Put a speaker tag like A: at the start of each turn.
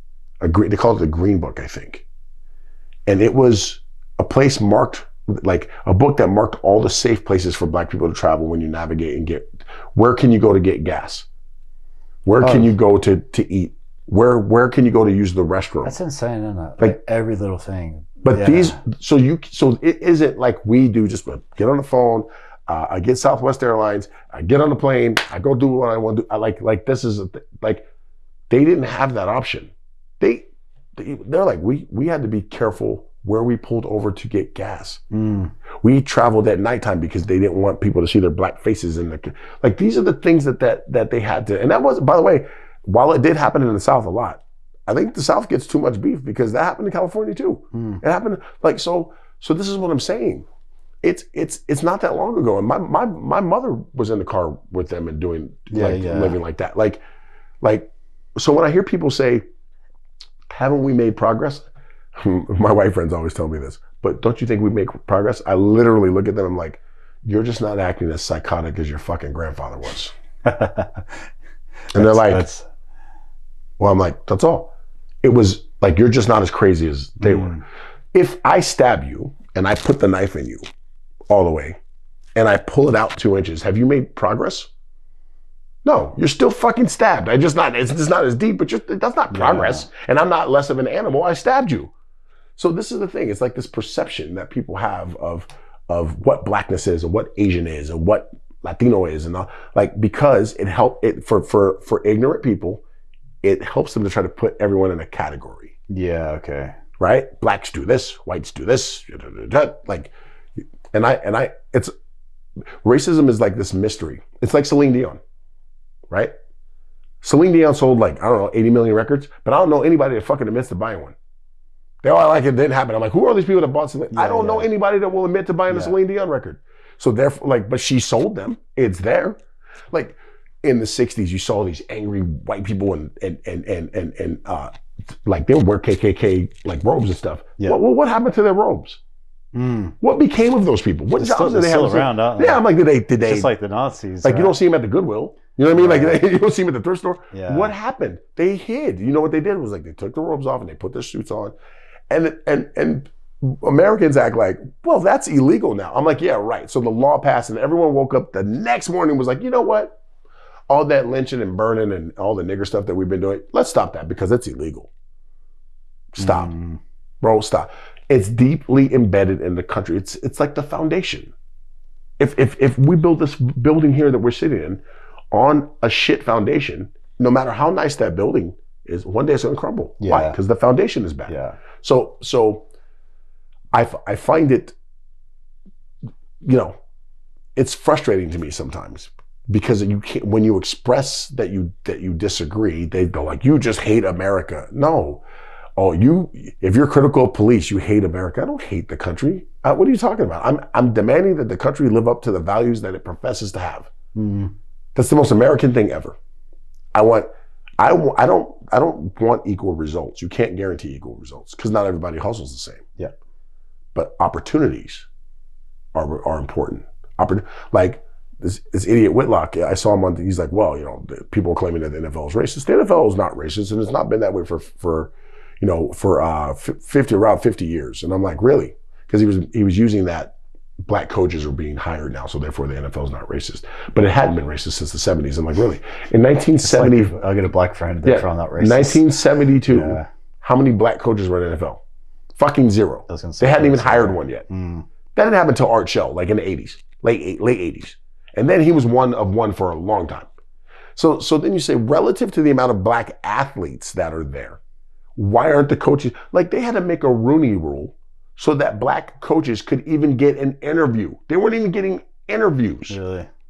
A: A green, they called it the Green Book, I think. And it was a place marked, like a book that marked all the safe places for black people to travel when you navigate and get, where can you go to get gas? Where
B: Oh.
A: can you go to, to eat? Where, where can you go to use the restroom?
B: That's insane, isn't it? Like,
A: Like-
B: every little thing.
A: But
B: Yeah.
A: these, so you, so it isn't like we do. Just get on the phone. Uh, I get Southwest Airlines. I get on the plane. I go do what I want to do. I like, like this is a th- like they didn't have that option. They, they, they're like we, we had to be careful where we pulled over to get gas.
B: Mm.
A: We traveled at nighttime because they didn't want people to see their black faces in the like. These are the things that that that they had to. And that was, by the way, while it did happen in the South a lot, I think the South gets too much beef because that happened in California too.
B: Mm.
A: It happened like so. So this is what I'm saying. It's it's it's not that long ago, and my my my mother was in the car with them and doing
B: Yeah,
A: like
B: yeah.
A: living like that. Like like so when I hear people say, "Haven't we made progress?" My white friends always tell me this, but don't you think we make progress? I literally look at them. I'm like, "You're just not acting as psychotic as your fucking grandfather was." And they're like,
B: That's-
A: Well, I'm like, that's all. It was like you're just not as crazy as they were.
B: Mm.
A: If I stab you and I put the knife in you all the way and I pull it out two inches, have you made progress? No, you're still fucking stabbed. I just not, it's just not as deep, but you're, that's not progress. And I'm not less of an animal. I stabbed you. So this is the thing. It's like this perception that people have of, of what blackness is and what Asian is and what Latino is and all, like, because it help it for, for, for ignorant people, it helps them to try to put everyone in a category
B: yeah. Okay.
A: right? Blacks do this, whites do this, like, and I and I, it's racism is like this mystery. It's like Celine Dion, right? Celine Dion sold like I don't know 80 million records, but I don't know anybody that fucking admits to buying one. They all like it didn't happen. I'm like, who are these people that bought Celine? I don't know anybody that will admit to buying a
B: Yeah.
A: Celine Dion record. So therefore, like, but she sold them. It's there. Like in the 60s, you saw these angry white people and and and and and, and uh like they would wear KKK like robes and stuff.
B: Yeah.
A: What, what happened to their robes?
B: Mm.
A: What became of those people? What
B: They're
A: jobs
B: still,
A: did
B: they're still
A: have?
B: around, aren't they?
A: Yeah, I'm like, did they? Did they?
B: Just like the Nazis.
A: like you don't see them at the Goodwill. You know what I mean? Like you don't see them at the thrift store.
B: Yeah.
A: What happened? They hid. You know what they did was like they took the robes off and they put their suits on, and and and Americans act like, well, that's illegal now. I'm like, yeah, right. So the law passed, and everyone woke up the next morning and was like, you know what? All that lynching and burning and all the nigger stuff that we've been doing, let's stop that because it's illegal. Stop,
B: Mm.
A: Bro. Stop. It's deeply embedded in the country. It's it's like the foundation. If if if we build this building here that we're sitting in on a shit foundation, no matter how nice that building is, one day it's going to crumble. Why?
B: Yeah.
A: Because the foundation is bad.
B: Yeah.
A: So so I, f- I find it you know it's frustrating to me sometimes because you can't when you express that you that you disagree they go like you just hate America. No. Oh, you if you're critical of police, you hate America. I don't hate the country. Uh, what are you talking about? I'm I'm demanding that the country live up to the values that it professes to have.
B: Mm.
A: That's the most American thing ever. I want, I, I don't, I don't want equal results. You can't guarantee equal results because not everybody hustles the same.
B: Yeah.
A: But opportunities are are important. Oppor- like this, this idiot Whitlock, I saw him on. He's like, well, you know, the people are claiming that the NFL is racist. The NFL is not racist, and it's not been that way for for, you know, for uh, fifty around fifty years. And I'm like, really? Because he was he was using that black coaches are being hired now, so therefore the NFL is not racist. But it hadn't been racist since the 70s. I'm like, really? In
B: It's like
A: 1970,
B: if I get a black friend. They're
A: Yeah.
B: trying not racist.
A: 1972,
B: Yeah.
A: how many black coaches were in the NFL? Fucking zero.
B: I was gonna say
A: They hadn't even
B: that's-
A: hired one yet.
B: Mm.
A: That didn't happen until Art Shell, like in the 80s, late late 80s. And then he was one of one for a long time. So, so then you say, relative to the amount of black athletes that are there, why aren't the coaches like they had to make a Rooney rule so that black coaches could even get an interview? They weren't even getting interviews.
B: Really?